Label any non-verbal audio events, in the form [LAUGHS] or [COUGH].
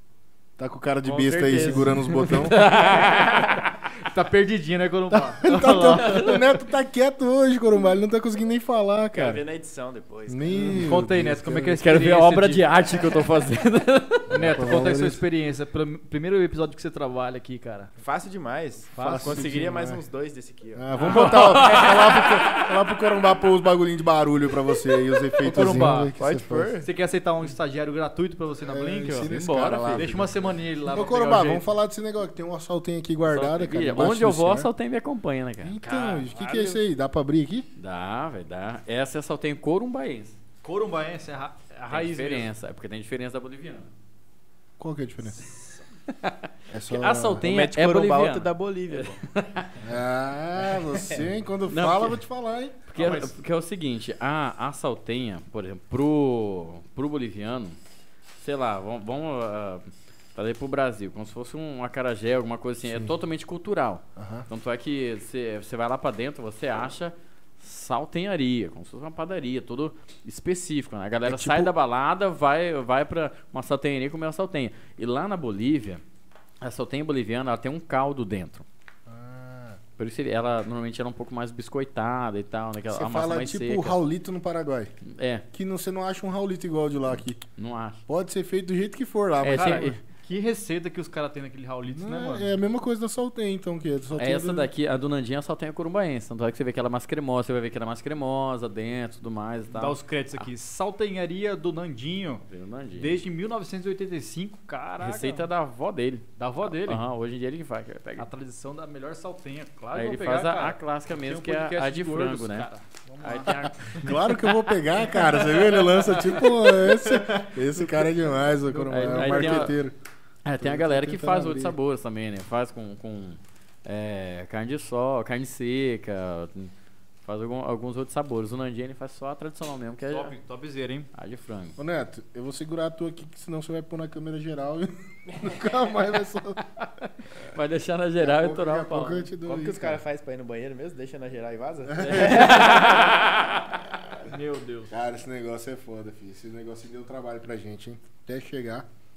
Tá com o cara de Com besta aí certeza. segurando [LAUGHS] os botões. [LAUGHS] Tá perdidinho, [LAUGHS] né, Corumbá? Tá o Neto tá quieto hoje, Corumbá. Ele não tá conseguindo nem falar, Quero ver cara. na edição depois. cara. Meu Conta aí, Deus, Neto, como é que cara. é esse tá Quero ver a Experiência obra de- de arte [LAUGHS] que eu tô fazendo. Neto, Por conta aí favor, sua isso. experiência. Pelo primeiro episódio que você trabalha aqui, cara. Fácil demais. Fácil Conseguiria demais. mais uns dois desse aqui, ó. Ah, vamos botar, [LAUGHS] ó, falar, pro, falar pro Corumbá pôr os bagulhinhos de barulho pra você aí, os efeitos. Corumbá, Pode pôr. Você quer aceitar um estagiário gratuito pra você na É, Blink? ó? ensina esse Bora, cara lá, filho. filho. Deixa uma semaninha ele lá. pra Ô, pegar o Corumbá, jeito. vamos falar desse negócio. que Tem um assaltem aqui guardado, cara. Ih, debaixo Onde eu do vou, cenário. só tem me acompanha, né, cara? Então, o que, que é isso aí? Dá pra abrir aqui? Dá, velho, dá. Essa eu só tem corumbaense. Corumbaense é a, ra- a Tem raiz diferença, é porque tem diferença da boliviana. Qual que é a [LAUGHS] diferença? É só... Porque a saltenha Um é de é Corumbá, boliviana. outro da Bolívia. Ah, você, hein? Quando Não, fala, porque- eu vou te falar, hein? Porque, porque é o seguinte, a, a saltenha, por exemplo, pro, pro boliviano, sei lá, vamos, vamos ah, trazer pro Brasil, como se fosse um acarajé, alguma coisa assim, é totalmente cultural. Aham. Tanto é que você você vai lá pra dentro, você acha saltenharia, como se fosse uma padaria, tudo específico. Né? A galera É sai tipo- da balada, vai, vai pra uma saltenharia e comer uma saltenha. E lá na Bolívia, a saltenha boliviana, ela tem um caldo dentro. Ah, Por isso ele- ela normalmente era um pouco mais biscoitada e tal, né? Que ela- você a massa fala mais tipo o seca. Raulito no Paraguai. É, Que não, você não acha um Raulito igual de lá aqui. não acho. Pode ser feito do jeito que for lá, É, mas... Cara, tem- que receita que os caras têm naquele Raulitz, Não, né, mano? é a mesma coisa da Saltem, então, que é do Saltem essa do- daqui, a do Nandinha, só tem a corumbaense. Tanto é que você vê que ela é mais cremosa, você vai ver que ela é mais cremosa dentro, tudo mais e Dá tal. os créditos aqui. Saltenharia do Nandinho. Vem o Nandinho. Desde 1985, caraca. Receita da avó dele. da avó dele. Aham, hoje em dia ele que faz. cara, pega. A tradição da melhor saltenha. Claro Aí que Ah, eu ele vou pegar, faz a, cara. a clássica Tem mesmo, um que é a- a podcast de gordos, frango, né? cara. Aí tem a- Claro que eu vou pegar, cara. Você viu? Ele lança tipo, esse, esse cara é demais, o Coromandel. Aí- É um aí tem a- marqueteiro. É, tem a Tô galera que tentando faz outros abrir. sabores também, né? Faz com, com é, carne de sol, carne seca, faz algum- alguns outros sabores. O Nandini faz só a tradicional mesmo, que é Top, topzera, hein? a de frango. Ô Neto, eu vou segurar a tua aqui, que senão você vai pôr na câmera geral e [LAUGHS] nunca mais vai só. Vai deixar na geral e Daqui a torar o pau. É pouco eu te dou Como que isso, os cara. caras fazem pra ir no banheiro mesmo? Deixa na geral e vaza? [LAUGHS] Meu Deus. Cara, esse negócio é foda, filho. Esse negócio deu trabalho pra gente, hein? Até chegar.